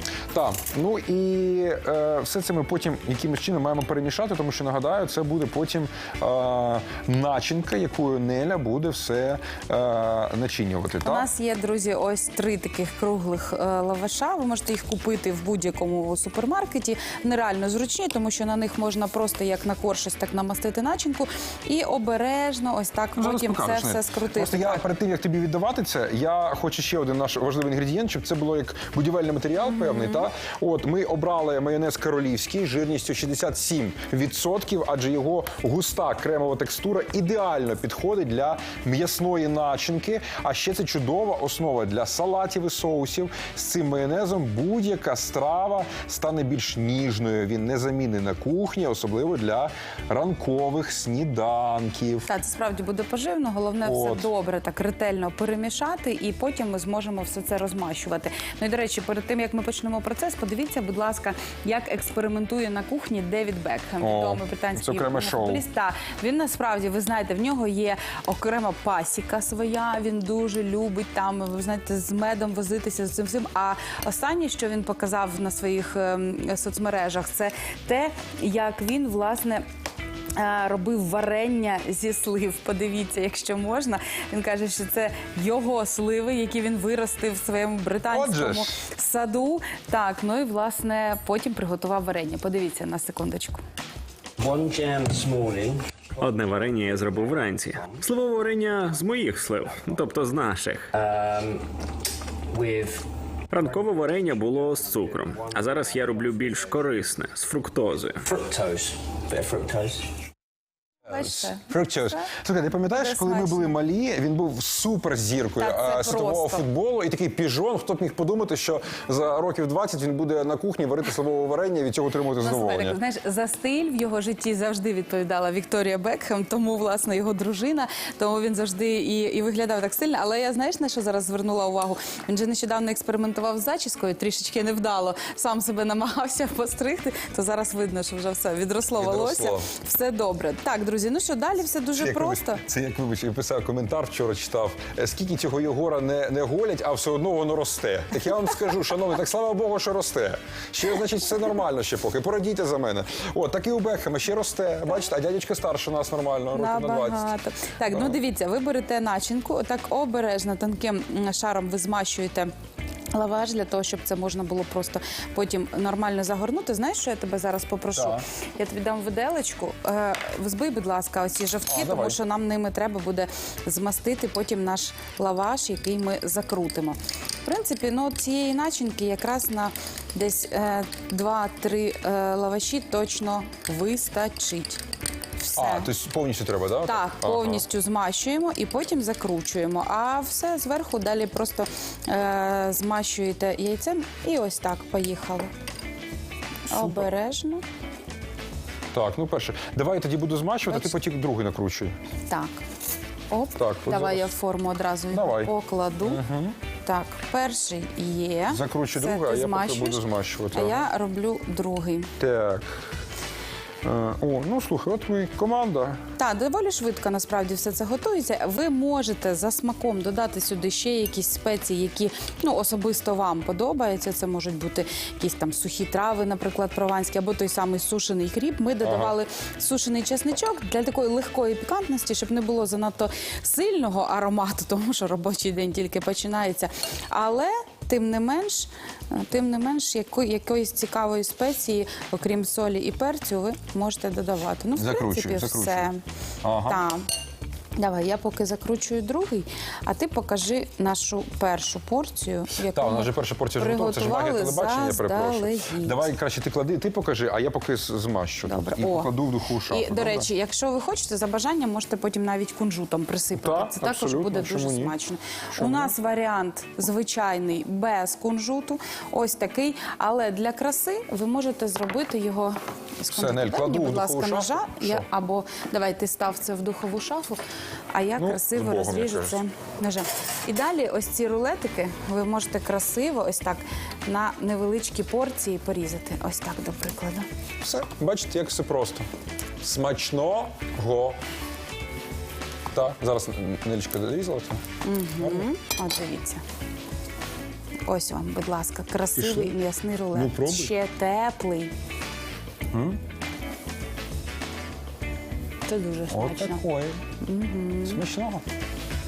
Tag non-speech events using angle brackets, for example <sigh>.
Так, ну і е, все це ми потім якимось чином маємо перемішати, тому що нагадаю, це буде потім е, начинка, якою Неля буде все е, начинювати. У нас є, друзі, ось три таких круглих е, лаваша. Ви можете їх купити в будь-якому супермаркеті. Нереально зручні, тому що на них можна просто як на корж ось так намастити начинку і обережно ось так Ну, Зараз потім це покажеш, все скрутити. Просто я перед тим, як тобі віддавати це, я хочу ще один наш важливий інгредієнт, щоб це було як будівельний матеріал певний. Та? От ми обрали майонез королівський жирністю 67%, адже його густа кремова текстура ідеально підходить для м'ясної начинки. А ще це чудова основа для салатів і соусів. З цим майонезом будь-яка страва стане більш ніжною. Він незамінний на кухні, особливо для ранкових сніданків. Так, це справді буде поживно. Головне От. все добре, так ретельно перемішати, і потім ми зможемо все це розмащувати. Ну і до речі, перед тим як ми почнемо процес, подивіться, будь ласка, як експериментує на кухні Девід Бекхем, О, відомий це британський окреме шоу. футболіст. Та, він насправді, ви знаєте, в нього є окрема пасіка своя. Він дуже любить там, ви знаєте, з медом возитися з цим всім. А останнє, що він показав на своїх ем, соцмережах, це те, як він власне. Робив варення зі слив. Подивіться, якщо можна. Він каже, що це його сливи, які він виростив в своєму Отже британському ж. саду. Так, ну і власне потім приготував варення. Подивіться на секундочку. One jam this morning. Одне варення я зробив вранці. Сливове варення з моїх слив, тобто з наших. with Ранкове варення було з цукром, а зараз я роблю більш корисне з фруктозою. fructose. Bit of fructose. Бачите? Фруктоз. Слухай, ти пам'ятаєш, коли ми були малі, він був суперзіркою е, світового футболу і такий піжон. Хто б міг подумати, що за років 20 він буде на кухні варити сливове варення і від цього отримувати задоволення. знаєш, за стиль в його житті завжди відповідала Вікторія Бекхем, тому власне його дружина, тому він завжди і, і виглядав так стильно. Але я знаєш на що зараз звернула увагу? Він же нещодавно експериментував з зачіскою, трішечки невдало, сам себе намагався <laughs> постригти. То зараз видно, що вже все Відросло. волосся. Все добре. Так, друзі, ну що далі все дуже Як просто. вибач, це як вибач, я писав коментар вчора читав. е, Скільки цього Єгора не, не голять, а все одно воно росте. Так я вам скажу, шановні, так слава Богу, що росте. Ще значить все нормально ще поки. Порадійте за мене. О, так і у Бекхема ще росте. Бачите, а дядечка старше нас нормально, років на 20. Так, ну дивіться, ви берете начинку, отак обережно тонким шаром ви змащуєте. Лаваш для того, щоб це можна було просто потім нормально загорнути. Знаєш, що я тебе зараз попрошу? Так. Я тобі дам виделечку. Е, взбий, будь ласка, оці жовтки, А, тому давай. що нам ними треба буде змастити потім наш лаваш, який ми закрутимо. В принципі, ну цієї начинки якраз на десь е, 2-3 е, лаваші точно вистачить. Все. А, тобто повністю треба, так? Так, повністю змащуємо і потім закручуємо. А все зверху далі просто е, змащуєте яйцем і ось так поїхали. Обережно. Так, ну перше. Давай я тоді буду змащувати, а ти потім другий накручуй. Так. Оп. Так, Давай я форму одразу Давай. покладу. Так, перший є. Закручу другий, а я поки буду змащувати. А я роблю другий. Так. Е, О, ну слухай, от ми команда. Так, доволі швидко насправді все це готується. Ви можете за смаком додати сюди ще якісь спеції, які ну особисто вам подобаються. Це можуть бути якісь там сухі трави, наприклад, прованські, або той самий сушений кріп. Ми додавали сушений чесничок для такої легкої пікантності, щоб не було занадто сильного аромату, <laughs> тому що робочий день тільки починається. Але тим не менш, е, тим не менш, яко- якоїсь цікавої спеції, окрім солі і перцю, ви можете додавати. Ну, в Закручую, принципі, закручую. все. Ага. Так. Давай, я поки закручую другий, а ти покажи нашу першу порцію, яку Так, у нас же перша порція ж готова. Це ж магія приготували телебачення, перепрошую. заздалегідь. Давай краще ти клади, ти покажи, а я поки з- змащу. тут. Добре. І О. покладу в духову шафу. І, до добре? речі, якщо ви хочете, за бажанням можете потім навіть кунжутом присипати. Так, Це також абсолютно. буде Чому дуже ні? смачно. У нас варіант звичайний без кунжуту, ось такий. Але для краси ви можете зробити його Все, Нель, Дай кладу в будь ласка, духову ножа. Я, Що? або давай ти став це в духову шафу, а я Ну, красиво розріжу це ножем. І далі ось ці рулетики ви можете красиво ось так на невеличкі порції порізати. Ось так, до прикладу. Все, бачите, як все просто. Смачного. Так, зараз Нелічка дорізала це. От дивіться. Ось вам, будь ласка, красивий м'ясний рулет. Ну. Ще теплий. Це дуже смачно. такої. Смачного.